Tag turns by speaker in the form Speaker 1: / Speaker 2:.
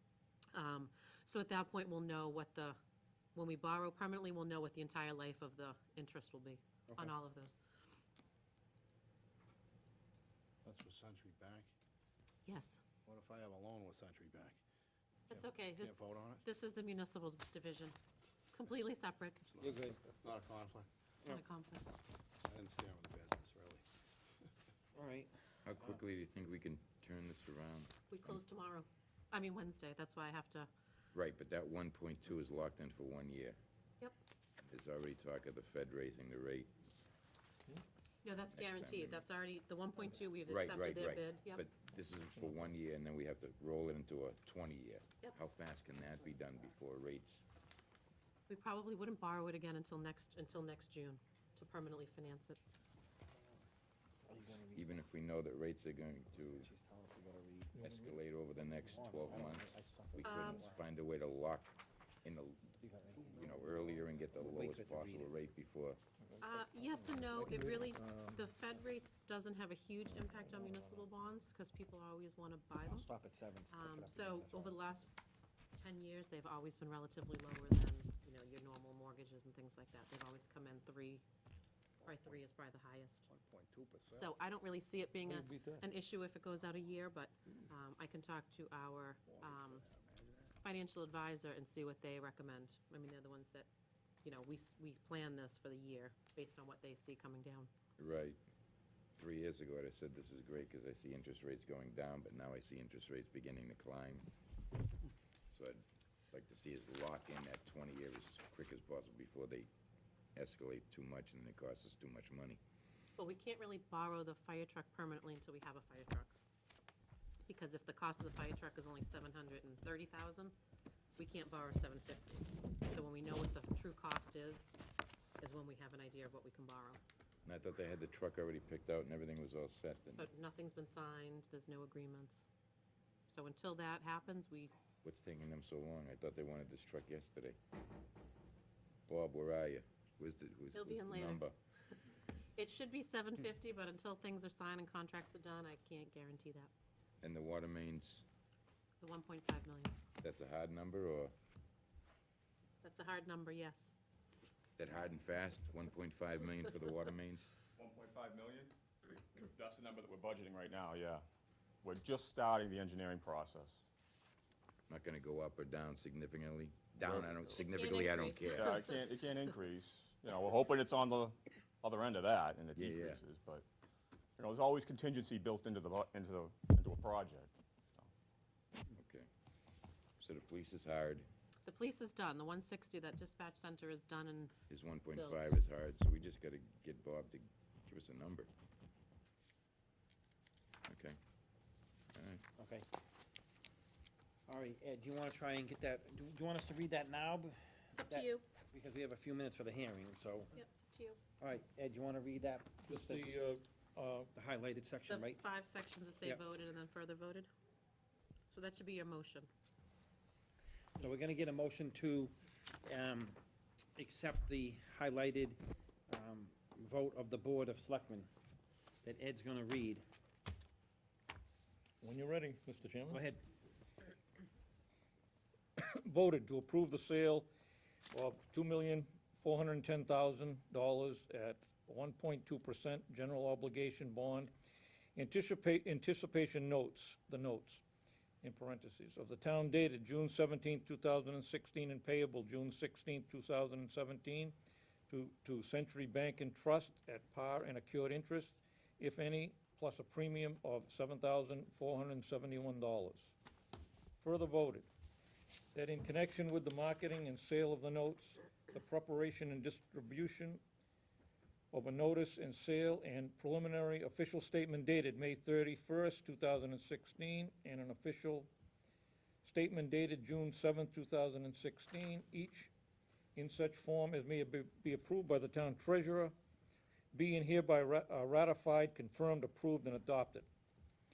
Speaker 1: Um, So at that point, we'll know what the, when we borrow permanently, we'll know what the entire life of the interest will be on
Speaker 2: Okay.
Speaker 1: all of those.
Speaker 3: That's with Century Bank.
Speaker 1: Yes,
Speaker 3: What if I have a loan with Century Bank?
Speaker 1: that's
Speaker 3: Yeah,
Speaker 1: okay.
Speaker 3: Can't
Speaker 1: It's-
Speaker 3: vote on it?
Speaker 1: This is the municipal division. It's Completely separate.
Speaker 3: It's not-
Speaker 2: You're good.
Speaker 3: Not a conflict.
Speaker 1: It's not a conflict.
Speaker 3: I didn't stand with the business, really.
Speaker 2: All right.
Speaker 4: How quickly do you think we can turn this around?
Speaker 1: We close tomorrow. I mean, Wednesday. That's why I have to,
Speaker 4: Right, but that one point two is locked in for one year.
Speaker 1: Yep.
Speaker 4: There's already talk of the Fed raising the rate.
Speaker 1: no, that's
Speaker 4: time
Speaker 1: guaranteed.
Speaker 4: we-
Speaker 1: That's already, the 1.2, we've
Speaker 4: Right, right,
Speaker 1: accepted their
Speaker 4: right.
Speaker 1: bid. Yep.
Speaker 4: But this is for one year, and then we have to roll it into a twenty-year.
Speaker 1: Yep.
Speaker 4: How fast can that be done before rates?
Speaker 1: We probably wouldn't borrow it again until next, until next June to permanently finance it.
Speaker 2: Are you gonna read
Speaker 4: Even if we know that rates are going to
Speaker 2: what she's telling us we gotta read?
Speaker 4: escalate over the next twelve
Speaker 2: I don't-
Speaker 4: months,
Speaker 2: I just don't-
Speaker 4: we
Speaker 1: Um,
Speaker 4: couldn't find a way to lock in the,
Speaker 2: You got it.
Speaker 4: you know, earlier and get the
Speaker 2: Wait
Speaker 4: lowest
Speaker 2: for it to read
Speaker 4: possible
Speaker 2: it.
Speaker 4: rate before.
Speaker 1: Uh, Yes and no, it really, the Fed rates doesn't have a huge impact on municipal bonds because people always want to buy
Speaker 2: I'll
Speaker 1: them.
Speaker 2: stop at seven. so pick it
Speaker 1: Um,
Speaker 2: up
Speaker 1: So
Speaker 2: again, that's
Speaker 1: over
Speaker 2: all.
Speaker 1: the last 10 years, they've always been relatively lower than, you know, your normal mortgages and things like that. They've always come in three, probably three is probably the highest.
Speaker 3: One point two percent.
Speaker 1: So I don't really see it being a,
Speaker 5: Who'd beat that?
Speaker 1: an issue if it goes out a year, but um, I can talk to our um, financial advisor and see what they recommend. I mean, they're the ones that, you know, we, s- we plan this for the year based on what they see coming down.
Speaker 4: Right. Three years ago, I'd have said this is great because I see interest rates going down, but now I see interest rates beginning to climb. So I'd like to see us lock in that twenty years as quick as possible before they escalate too much and then it costs us too much money.
Speaker 1: But we can't really borrow the fire truck permanently until we have a fire truck. Because if the cost of the fire truck is only seven hundred and thirty thousand, we can't borrow seven fifty. So when we know what the true cost is, is when we have an idea of what we can borrow.
Speaker 4: And I thought they had the truck already picked out and everything was all set then.
Speaker 1: But nothing's been signed, there's no agreements. So until that happens, we,
Speaker 4: What's taking them so long? I thought they wanted this truck yesterday. Bob, where are you? Where's the, who's,
Speaker 1: He'll
Speaker 4: who's
Speaker 1: be in
Speaker 4: the
Speaker 1: later.
Speaker 4: number?
Speaker 1: it should be seven
Speaker 2: Hmm.
Speaker 1: fifty, but until things are signed and contracts are done, I can't guarantee that.
Speaker 4: And the water mains,
Speaker 1: The one point five million,
Speaker 4: that's a hard number or
Speaker 1: that's a hard number, yes.
Speaker 4: that hard and fast, one point five million for the water mains?
Speaker 6: 1.5 million? That's the number that we're budgeting right now, yeah. We're just starting the engineering process.
Speaker 4: Not gonna go up or down significantly. Down, I don't, significantly,
Speaker 1: significantly,
Speaker 4: I
Speaker 1: I
Speaker 4: don't
Speaker 1: don't increase.
Speaker 4: care.
Speaker 6: Yeah, it can't, it can't increase. You know, we're hoping it's on the other end of that and it
Speaker 4: Yeah, yeah.
Speaker 6: decreases, but, you know, there's always contingency built into the, bu- into the, into a project.
Speaker 4: Okay. So the police is hard,
Speaker 1: The police is done, the one sixty, that dispatch center is done and
Speaker 4: his one point five
Speaker 1: Bills.
Speaker 4: is hard, so we just gotta get Bob to give us a number. Okay. All right.
Speaker 2: Okay. All right, Ed, do you wanna try and get that, do do you want us to read that now? B-
Speaker 1: it's up to
Speaker 2: that-
Speaker 1: you.
Speaker 2: Because we have a few minutes for the hearing, so,
Speaker 1: Yep, it's up to you.
Speaker 2: all right, Ed, you wanna read that,
Speaker 5: Just the, uh, uh,
Speaker 2: the highlighted
Speaker 1: The
Speaker 2: section, right?
Speaker 1: five sections that they
Speaker 2: Yep.
Speaker 1: voted and then further voted. So that should be your motion.
Speaker 2: So we're gonna get a motion to, um, accept the highlighted, um, vote of the Board of Selectmen that Ed's gonna read.
Speaker 5: when you're ready, Mr.
Speaker 2: Go
Speaker 5: Chairman.
Speaker 2: ahead.
Speaker 5: Voted to approve the sale of two million, four hundred and ten thousand dollars at one point two percent general obligation bond. Anticipate, anticipation notes, the notes, in parentheses, of the town dated June seventeenth, two thousand and sixteen, and payable June sixteenth, two thousand and seventeen, to, to Century Bank and Trust at par and accrued interest, if any, plus a premium of seven thousand four hundred and seventy-one dollars. Further voted, that in connection with the marketing and sale of the notes, the preparation and distribution of a notice and sale and preliminary official statement dated May thirty-first, two thousand and sixteen, and an official statement dated June seventh, two thousand and sixteen, each in such form as may be- be approved by the town treasurer, being hereby ra- uh, ratified, confirmed, approved, and adopted.